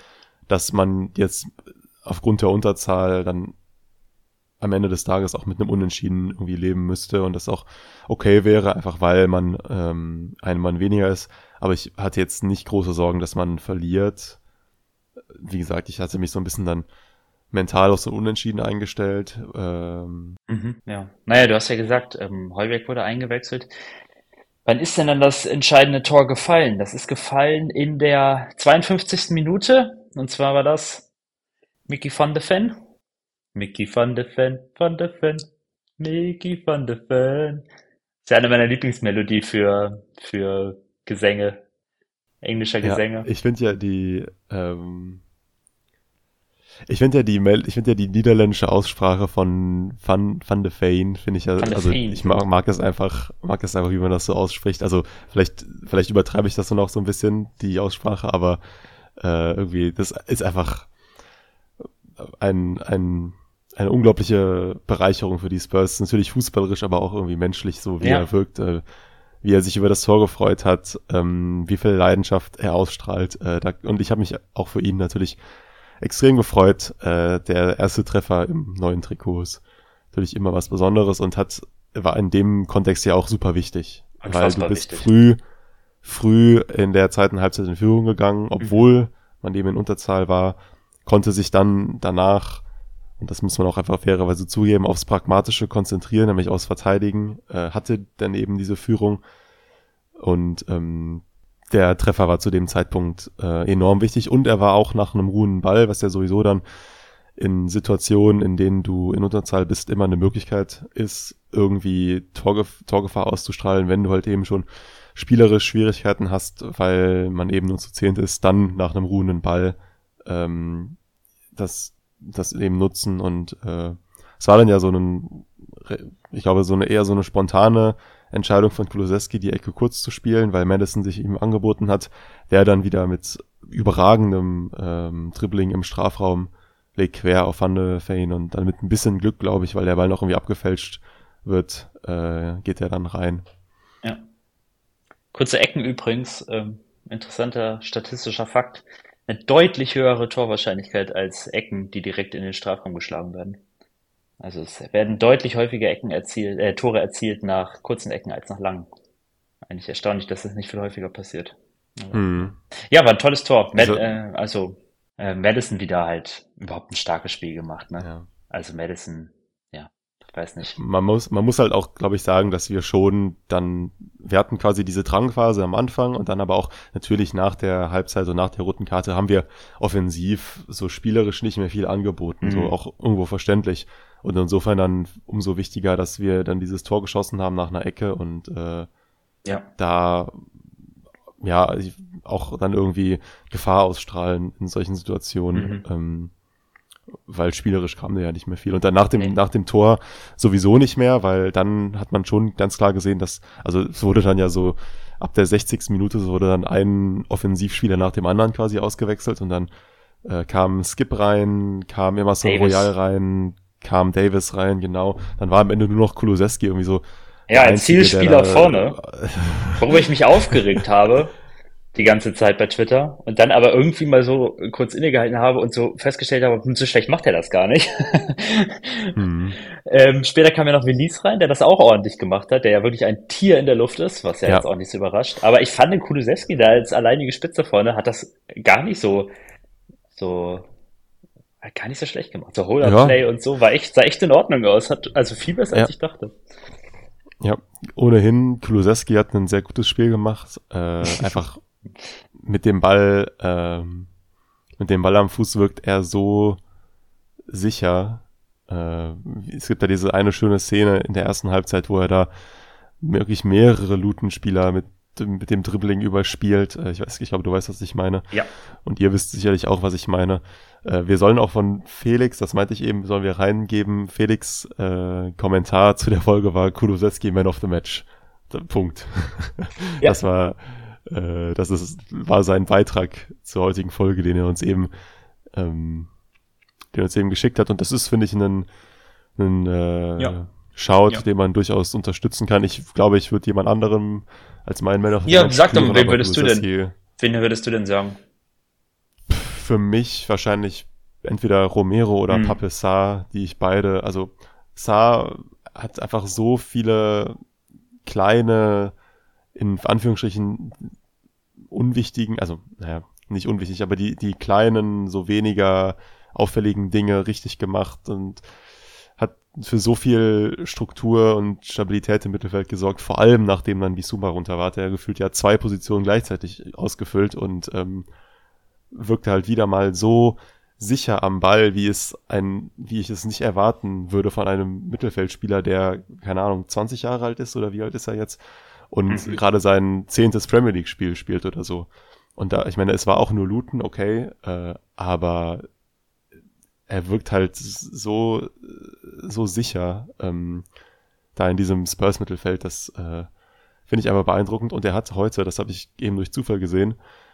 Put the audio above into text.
dass man jetzt aufgrund der Unterzahl dann am Ende des Tages auch mit einem Unentschieden irgendwie leben müsste und das auch okay wäre, einfach weil man ähm, ein Mann weniger ist. Aber ich hatte jetzt nicht große Sorgen, dass man verliert. Wie gesagt, ich hatte mich so ein bisschen dann mental auf so Unentschieden eingestellt. Ähm, mhm, ja. Naja, du hast ja gesagt, ähm, Heuberg wurde eingewechselt. Wann ist denn dann das entscheidende Tor gefallen? Das ist gefallen in der 52. Minute. Und zwar war das Mickey van de Ven. Mickey van de Ven, van de Ven, Mickey van de Ven. ist ja eine meiner Lieblingsmelodie für, für Gesänge, englischer Gesänge. Ja, ich finde ja die, ähm, ich finde ja die ich finde ja die niederländische Aussprache von Van, Van de Feen, finde ich ja, also ich mag, mag es einfach, mag es einfach, wie man das so ausspricht. Also vielleicht, vielleicht übertreibe ich das nur noch so ein bisschen, die Aussprache, aber äh, irgendwie, das ist einfach ein, ein eine unglaubliche Bereicherung für die Spurs. Natürlich fußballerisch, aber auch irgendwie menschlich, so wie ja. er wirkt, äh, wie er sich über das Tor gefreut hat, ähm, wie viel Leidenschaft er ausstrahlt. Äh, da, und ich habe mich auch für ihn natürlich extrem gefreut. Äh, der erste Treffer im neuen Trikot ist natürlich immer was Besonderes und hat war in dem Kontext ja auch super wichtig, Unfassbar weil du bist wichtig. früh früh in der zweiten Halbzeit in Führung gegangen, obwohl mhm. man eben in Unterzahl war, konnte sich dann danach und das muss man auch einfach fairerweise zugeben, aufs Pragmatische konzentrieren, nämlich aufs Verteidigen, äh, hatte dann eben diese Führung. Und ähm, der Treffer war zu dem Zeitpunkt äh, enorm wichtig und er war auch nach einem ruhenden Ball, was ja sowieso dann in Situationen, in denen du in Unterzahl bist, immer eine Möglichkeit ist, irgendwie Torgef Torgefahr auszustrahlen, wenn du halt eben schon spielerisch Schwierigkeiten hast, weil man eben nur zu zehnt ist, dann nach einem ruhenden Ball ähm, das das eben nutzen und äh, es war dann ja so ein, ich glaube, so eine eher so eine spontane Entscheidung von Kulusewski, die Ecke kurz zu spielen, weil Madison sich ihm angeboten hat, der dann wieder mit überragendem ähm, Dribbling im Strafraum legt quer auf Van de Feen und dann mit ein bisschen Glück, glaube ich, weil der Ball noch irgendwie abgefälscht wird, äh, geht er dann rein. Ja. Kurze Ecken übrigens, ähm, interessanter statistischer Fakt eine deutlich höhere Torwahrscheinlichkeit als Ecken, die direkt in den Strafraum geschlagen werden. Also es werden deutlich häufiger Ecken erzielt, äh, Tore erzielt nach kurzen Ecken als nach langen. Eigentlich erstaunlich, dass das nicht viel häufiger passiert. Mhm. Ja, war ein tolles Tor. Also, Mad, äh, also äh, Madison wieder halt überhaupt ein starkes Spiel gemacht. Ne? Ja. Also Madison weiß nicht. Man muss, man muss halt auch, glaube ich, sagen, dass wir schon dann, wir hatten quasi diese Drangphase am Anfang und dann aber auch natürlich nach der Halbzeit und nach der roten Karte haben wir offensiv so spielerisch nicht mehr viel angeboten, mhm. so auch irgendwo verständlich. Und insofern dann umso wichtiger, dass wir dann dieses Tor geschossen haben nach einer Ecke und äh, ja. da ja, auch dann irgendwie Gefahr ausstrahlen in solchen Situationen. Mhm. Ähm, weil spielerisch kam da ja nicht mehr viel. Und dann nach dem, nee. nach dem Tor sowieso nicht mehr, weil dann hat man schon ganz klar gesehen, dass, also es wurde dann ja so, ab der 60. Minute wurde dann ein Offensivspieler nach dem anderen quasi ausgewechselt und dann äh, kam Skip rein, kam Emerson Davis. Royal rein, kam Davis rein, genau. Dann war am Ende nur noch Kulusewski irgendwie so. Ja, ein Einzige, Zielspieler vorne, worüber ich mich aufgeregt habe, die ganze Zeit bei Twitter und dann aber irgendwie mal so kurz innegehalten habe und so festgestellt habe, hm, so schlecht macht er das gar nicht. hm. ähm, später kam ja noch Willis rein, der das auch ordentlich gemacht hat, der ja wirklich ein Tier in der Luft ist, was ja, ja. jetzt auch nicht so überrascht. Aber ich fand den Kulusewski da als alleinige Spitze vorne hat das gar nicht so so gar nicht so schlecht gemacht. So Holder-Play ja. und so war echt, sah echt in Ordnung aus. Hat also viel besser, ja. als ich dachte. Ja, ohnehin, Kulusewski hat ein sehr gutes Spiel gemacht. Äh, einfach mit dem Ball, ähm, mit dem Ball am Fuß wirkt er so sicher. Äh, es gibt da diese eine schöne Szene in der ersten Halbzeit, wo er da wirklich mehrere Lutenspieler mit mit dem Dribbling überspielt. Äh, ich weiß, ich glaube, du weißt, was ich meine. Ja. Und ihr wisst sicherlich auch, was ich meine. Äh, wir sollen auch von Felix, das meinte ich eben, sollen wir reingeben. Felix äh, Kommentar zu der Folge war Kulusewski Man of the Match. Punkt. Ja. Das war, äh, das ist, war sein Beitrag zur heutigen Folge, den er uns eben, ähm, den er uns eben geschickt hat. Und das ist, finde ich, ein, ein äh, ja. Shout, ja. den man durchaus unterstützen kann. Ich glaube, ich würde jemand anderem als mein Man of the Ja, sag doch, wen würdest du denn? Wen würdest du denn sagen? Für mich wahrscheinlich entweder Romero oder hm. Pape Sarr, die ich beide, also Sarr hat einfach so viele kleine, in Anführungsstrichen unwichtigen, also naja, nicht unwichtig, aber die, die kleinen, so weniger auffälligen Dinge richtig gemacht und hat für so viel Struktur und Stabilität im Mittelfeld gesorgt, vor allem nachdem dann Bisuma runter war, der gefühlt ja zwei Positionen gleichzeitig ausgefüllt und ähm, wirkte halt wieder mal so sicher am Ball, wie es ein, wie ich es nicht erwarten würde von einem Mittelfeldspieler, der, keine Ahnung, 20 Jahre alt ist oder wie alt ist er jetzt und mhm. gerade sein zehntes Premier League Spiel spielt oder so. Und da, ich meine, es war auch nur Luton, okay, äh, aber er wirkt halt so, so sicher ähm, da in diesem Spurs-Mittelfeld. Das äh, finde ich aber beeindruckend. Und er hat heute, das habe ich eben durch Zufall gesehen,